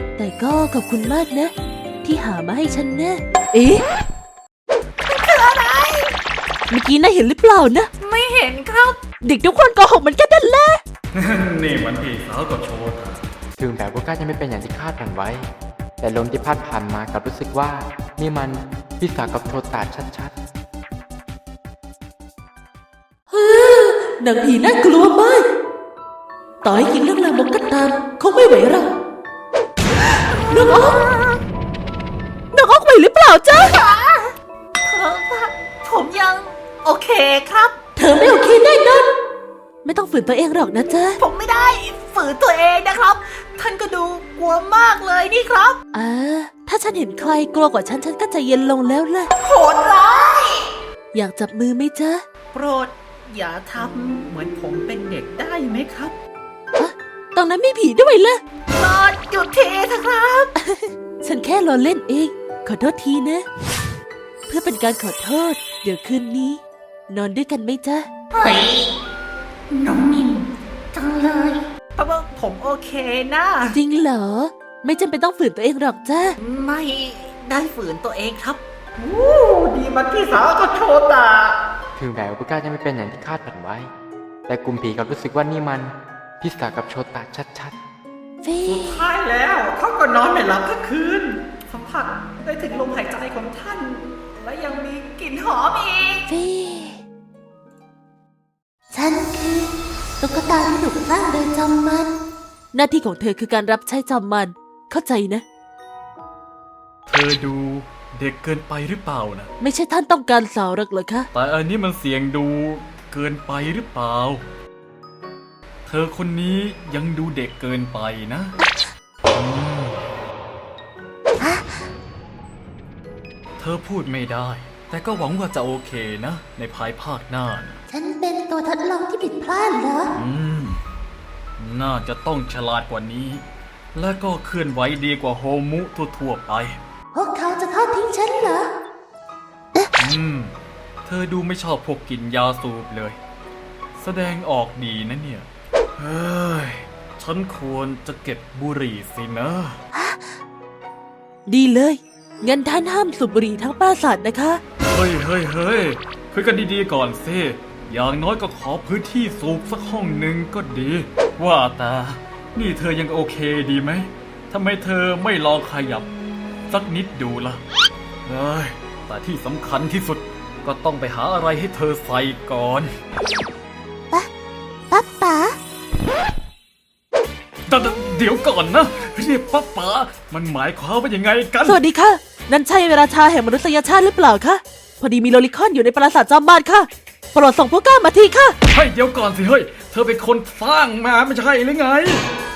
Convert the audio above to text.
แต่ก็ขอบคุณมากนะ ที่หามาให้ฉันนะ เอ๊ะคืออะไร เมื่อกี้นายเห็นหรือเปล่านะ ไม่เห็นครับ เด็กทุกคนโกหกเหมือนกันนั่นแหละ นี่มันพี่สาวกับโชตะๆถึงแผวปุก้าจะไม่เป็นอย่างที่คาดฝันไว้ แต่ลมที่พัดผ่านมากลับรู้สึกว่านี่มันพี่สาวกับโชตะชัดๆหนังผีน่ากลัวมาก ต่อให้คิดเรื่องลามกก็ตามคงไม่ไหวหรอกน้องอ๊อกน้องอ๊อกไหวหรือเปล่าจ๊ะ ผมยัง โอเคครับเธ อไม่โอเคแน่นอนไม่ต้องฝืนตัวเองหรอกนะจ๊ะผมไม่ได้ฝืนตัวเองนะครับ ท่านก็ดูกลัวมากเลยนี่ครับอ่าถ้าฉันเห็นใครกลัวกว่าฉันฉันก็จะเย็นลงแล้วล่ะ โหดร้ายอยากจับมือไหมจ๊ะโปรด อย่าทำเหมือนผมเป็นเด็กได้ไหมครับตรงนั้นมีผีด้วยล่ะ โปรดหยุดเทเถอะครับ ฉันแค่รอเล่นเอง ขอโทษทีนะ เพื่อเป็นการขอโทษ เดี๋ยวคืนนี้ นอนด้วยกันไหมจ๊ะ เฮ้ยน้องนิ่มจังเลยเพราะว่าผมโอเคนะ จริงเหรอ ไม่จำเป็นต้องฝืนตัวเองหรอกจ้ะ ไม่ได้ฝืนตัวเองครับ วู้ดีมันพี่สาวก็โชตา ถึงแผวปุก้าจะไม่เป็นอย่างที่คาดฝันไว้ แต่กลุ่มผีกลับรู้สึกว่านี่มันพี่สาวกับโชตะชัดๆเฟ่ใช่แล้วเขาก็นอนไม่หลับทั้งคืน สัมผัสได้ถึงลมหายใจของท่าน และยังมีกลิ่นหอมอีกเฟ่ ฉันคือตุ๊กตาที่ถูกสร้างโดยจอมมัน หน้าที่ของเธอคือการรับใช้จอมมัน เข้าใจนะ เธอดูเด็กเกินไปหรือเปล่านะ ไม่ใช่ท่านต้องการสาวหรอกเหรอคะ แต่อันนี้มันเสียงดูเกินไปหรือเปล่า เธอคนนี้ยังดูเด็กเกินไปนะอืมเธอพูดไม่ได้ แต่ก็หวังว่าจะโอเคนะ ในภายภาคหน้านะ ฉันเป็น ตัวทดลองที่ผิดพลาดเหรอ อืม น่าจะต้องฉลาดกว่านี้ และก็เคลื่อนไหวดีกว่าโฮมุทั่วๆไป พวกเขาจะทอดทิ้งฉันเหรอ อืม เธอดูไม่ชอบพวกกินยาสูบเลย แสดงออกดีนะเนี่ย เฮ้ย ฉันควรจะเก็บบุหรี่สินะ ดีเลย งั้นท่านห้ามสูบบุหรี่ทั้งปราสาทนะคะ เฮ้ยเฮ้ยเฮ้ยคุยกันดีๆก่อนสิ อย่างน้อยก็ขอพื้นที่สูบสักห้องหนึ่งก็ดี ว่าแต่นี่เธอยังโอเคดีไหมทำไมเธอไม่ลองขยับ สักนิดดูล่ะเฮ้ยแต่ที่สำคัญที่สุดก็ต้องไปหาอะไรให้เธอใส่ก่อนป๊าป๋าแต่แต่เดี๋ยวก่อนนะเรียกป้าป๋ามันหมายความว่ายังไงกัน สวัสดีค่ะ นั่นใช่เวลาชาแห่งมนุษยชาติหรือเปล่าคะ พอดีมีโลลิคอนอยู่ในปราสาทจอมบานค่ะ โปรดส่งพวกก้ามาทีค่ะ เฮ้ยเดี๋ยวก่อนสิเฮ้ย เธอเป็นคนสร้างมาไม่ใช่หรือไง